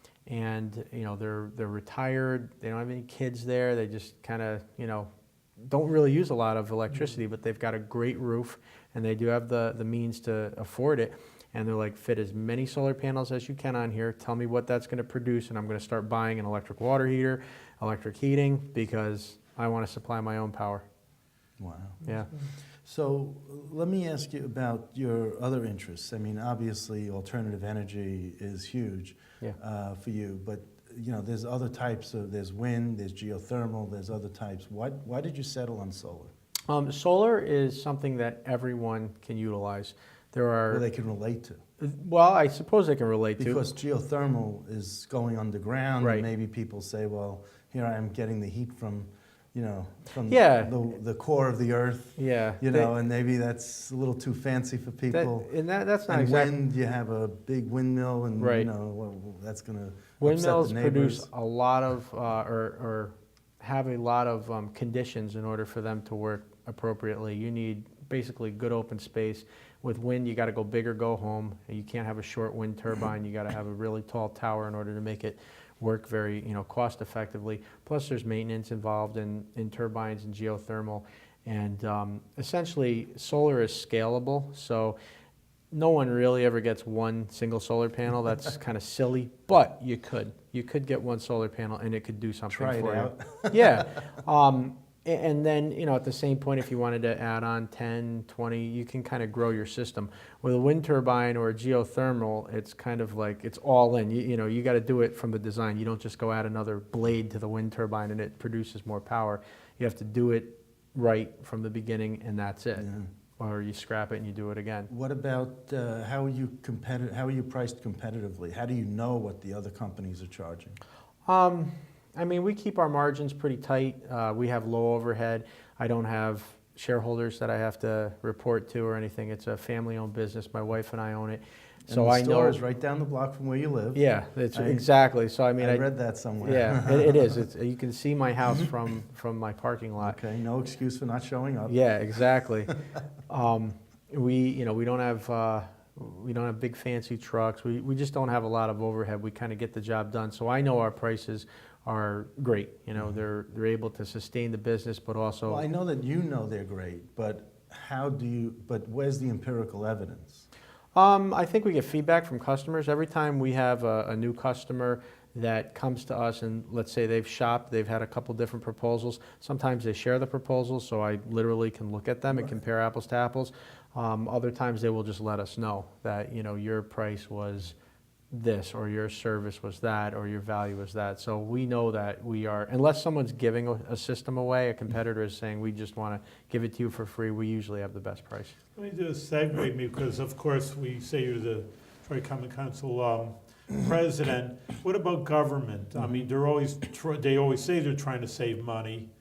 and, you know, they're, they're retired, they don't have any kids there, they just kind of, you know, don't really use a lot of electricity, but they've got a great roof, and they do have the, the means to afford it, and they're like, fit as many solar panels as you can on here, tell me what that's gonna produce, and I'm gonna start buying an electric water heater, electric heating, because I wanna supply my own power, Wow. yeah. So let me ask you about your other interests. I mean, obviously, alternative energy is huge Yeah. uh, for you, but you know, there's other types of there's wind, there's geothermal, there's other types. Why why did you settle on solar? Um, solar is something that everyone can utilize. There are Where they can relate to. Well, I suppose I can relate to. Because geothermal is going underground, Right. and maybe people say, well, here I am getting the heat from, you know, from Yeah. the, the core of the earth, yeah, you they- know, and maybe that's a little too fancy for that, people. and that, that's not and exactly. wind, you have a big windmill, and Right. you know well, well, that's going to Windmills upset the produce neighbors. a lot of, uh, or, or have a lot of um, conditions in order for them to work appropriately. You need basically good open space. With wind, you got to go big or go home. You can't have a short wind turbine. You got to have a really tall tower in order to make it work very, you know, cost effectively. Plus, there's maintenance involved in, in turbines and geothermal. And um, essentially, solar is scalable. So no one really ever gets one single solar panel. That's kind of silly, but you could. You could get one solar panel and it could do something Try it for you. out. yeah. Um, a- and then, you know, at the same point, if you wanted to add on 10, 20, you can kind of grow your system. With a wind turbine or a geothermal, it's kind of like it's all in. You, you know, you got to do it from the design. You don't just go add another blade to the wind turbine and it produces more power. You have to do it right from the beginning and that's it. Yeah. Or you scrap it and you do it again. What about uh, how are you competi- How are you priced competitively? How do you know what the other companies are charging? Um, I mean, we keep our margins pretty tight. Uh, we have low overhead. I don't have shareholders that I have to report to or anything. It's a family-owned business. My wife and I own it, so and the I store know. is right down the block from where you live. Yeah, it's I- exactly. So I I, mean, read that somewhere. yeah, it, it is. It's, you can see my house from from my parking lot. okay, no excuse for not showing up. Yeah, exactly. um, we, you know, we don't have uh, we don't have big fancy trucks. We, we just don't have a lot of overhead. We kind of get the job done. So I know our prices are great. You know, they're they're able to sustain the business, but also Mm-hmm. Well, I know that you know they're great, but how do you? But where's the empirical evidence? Um, I think we get feedback from customers. Every time we have a, a new customer that comes to us and let's say they've shopped, they've had a couple different proposals. Sometimes they share the proposals, so I literally can look at them and compare apples to apples. Um, other times they will just let us know that, you know, your price was this or your service was that or your value was that. So we know that we are, unless someone's giving a, a system away, a competitor is saying, we just want to give it to you for free, we usually have the best price. Let me just segue me, because of course, we say you're the Troy Common Council um, president. What about government? I mean, they're always, tr- they always say they're trying to save money.